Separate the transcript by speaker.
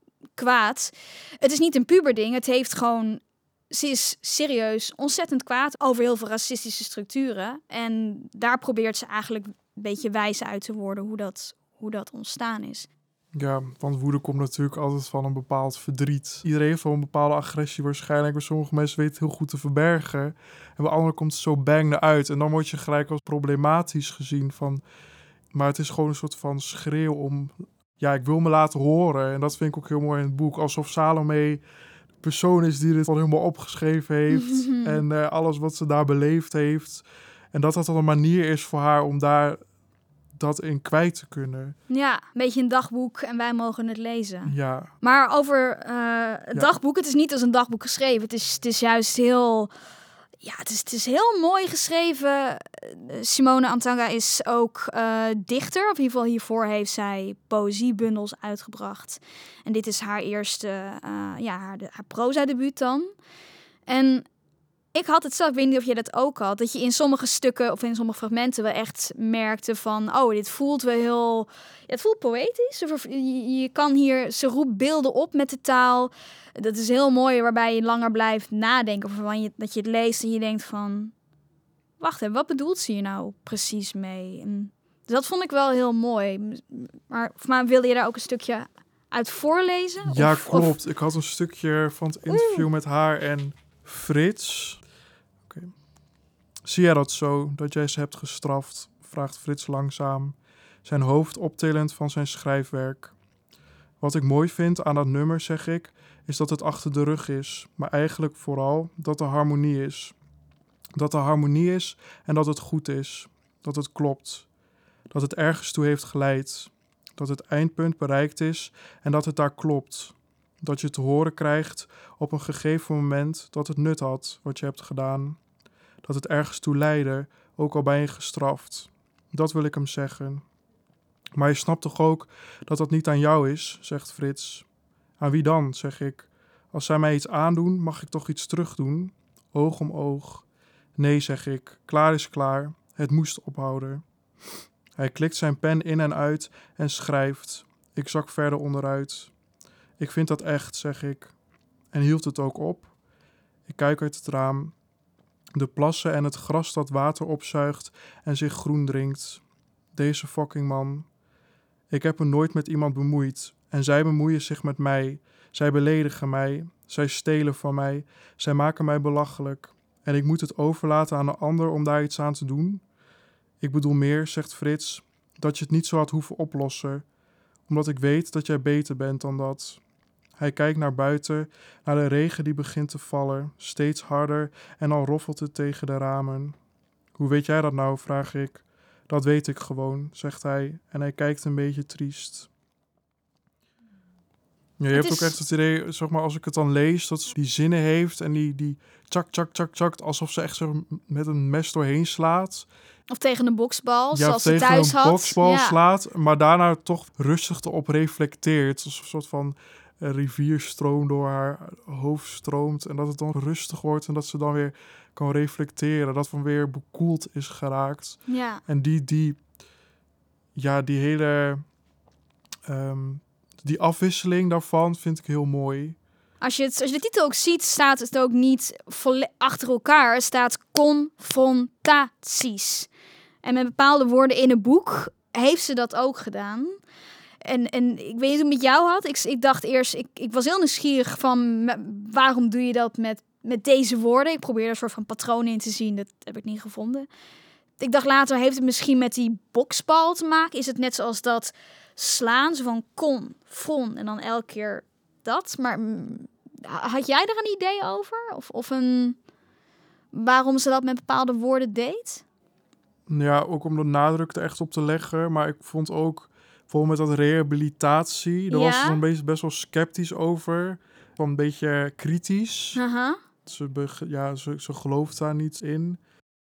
Speaker 1: kwaad. Het is niet een puberding, het heeft gewoon ze is serieus ontzettend kwaad over heel veel racistische structuren. En daar probeert ze eigenlijk een beetje wijs uit te worden hoe dat, hoe dat ontstaan is.
Speaker 2: Ja, want woede komt natuurlijk altijd van een bepaald verdriet. Iedereen heeft wel een bepaalde agressie waarschijnlijk, maar sommige mensen weten het heel goed te verbergen. En bij anderen komt het zo bang eruit. En dan word je gelijk als problematisch gezien van... Maar het is gewoon een soort van schreeuw om... Ja, ik wil me laten horen. En dat vind ik ook heel mooi in het boek. Alsof Salome persoon is die dit al helemaal opgeschreven heeft. en uh, alles wat ze daar beleefd heeft. En dat dat dan een manier is voor haar om daar dat in kwijt te kunnen.
Speaker 1: Ja, een beetje een dagboek en wij mogen het lezen.
Speaker 2: Ja.
Speaker 1: Maar over uh, het dagboek, het is niet als een dagboek geschreven. Het is, het is juist heel ja, het is, het is heel mooi geschreven. Simone Antanga is ook uh, dichter. Of in ieder geval hiervoor heeft zij poëziebundels uitgebracht. En dit is haar eerste, uh, ja, haar, haar proza-debuut dan. En ik had het zelf, ik weet niet of je dat ook had, dat je in sommige stukken of in sommige fragmenten wel echt merkte van, oh, dit voelt wel heel, ja, het voelt poëtisch. Je, kan hier, ze roept beelden op met de taal. Dat is heel mooi, waarbij je langer blijft nadenken of van je, dat je het leest en je denkt van, wacht even, wat bedoelt ze hier nou precies mee? En dus dat vond ik wel heel mooi. Maar, maar wilde je daar ook een stukje uit voorlezen?
Speaker 2: Ja, klopt. Ik had een stukje van het interview met haar en Frits. Zie jij dat zo, dat jij ze hebt gestraft? vraagt Frits langzaam, zijn hoofd optillend van zijn schrijfwerk. Wat ik mooi vind aan dat nummer, zeg ik, is dat het achter de rug is, maar eigenlijk vooral dat er harmonie is. Dat er harmonie is en dat het goed is, dat het klopt, dat het ergens toe heeft geleid, dat het eindpunt bereikt is en dat het daar klopt. Dat je te horen krijgt op een gegeven moment dat het nut had wat je hebt gedaan dat het ergens toe leidde, ook al ben je gestraft. Dat wil ik hem zeggen. Maar je snapt toch ook dat dat niet aan jou is, zegt Frits. Aan wie dan, zeg ik. Als zij mij iets aandoen, mag ik toch iets terugdoen? Oog om oog. Nee, zeg ik. Klaar is klaar. Het moest ophouden. Hij klikt zijn pen in en uit en schrijft. Ik zak verder onderuit. Ik vind dat echt, zeg ik. En hield het ook op. Ik kijk uit het raam de plassen en het gras dat water opzuigt en zich groen drinkt. Deze fucking man. Ik heb me nooit met iemand bemoeid en zij bemoeien zich met mij. Zij beledigen mij, zij stelen van mij, zij maken mij belachelijk. En ik moet het overlaten aan een ander om daar iets aan te doen? Ik bedoel meer, zegt Frits, dat je het niet zo had hoeven oplossen, omdat ik weet dat jij beter bent dan dat. Hij kijkt naar buiten, naar de regen die begint te vallen, steeds harder en al roffelt het tegen de ramen. Hoe weet jij dat nou? vraag ik. Dat weet ik gewoon, zegt hij en hij kijkt een beetje triest. Ja, je hebt ook echt het idee, zeg maar, als ik het dan lees, dat ze die zinnen heeft en die, die tjak, tjak, tjak, tjak, alsof ze echt zo met een mes doorheen slaat.
Speaker 1: Of tegen een boksbal, ja, zoals
Speaker 2: ze
Speaker 1: thuis
Speaker 2: had. een boksbal slaat, maar daarna toch rustig erop reflecteert. Als een soort van rivierstroom door haar hoofd stroomt. En dat het dan rustig wordt en dat ze dan weer kan reflecteren. Dat van weer bekoeld is geraakt.
Speaker 1: Ja.
Speaker 2: En die, die, ja, die hele, ehm, die afwisseling daarvan vind ik heel mooi.
Speaker 1: Als je, het, als je de titel ook ziet, staat het ook niet achter elkaar. Het staat confrontaties. En met bepaalde woorden in een boek heeft ze dat ook gedaan. En, en ik weet niet hoe het met jou had. Ik, ik dacht eerst, ik, ik was heel nieuwsgierig van waarom doe je dat met, met deze woorden? Ik probeerde een soort van patroon in te zien. Dat heb ik niet gevonden. ik dacht later, heeft het misschien met die boksbal te maken? Is het net zoals dat slaan, zo van kon, von en dan elke keer dat? Maar mm, had jij er een idee over? Of, of een waarom ze dat met bepaalde woorden deed?
Speaker 2: Ja, ook om de nadruk er echt op te leggen. Maar ik vond ook, bijvoorbeeld met dat rehabilitatie, daar was ze een beetje best wel sceptisch over. Van een beetje kritisch.
Speaker 1: Haha.
Speaker 2: Ze, beg- ja, ze, ze gelooft daar niet in.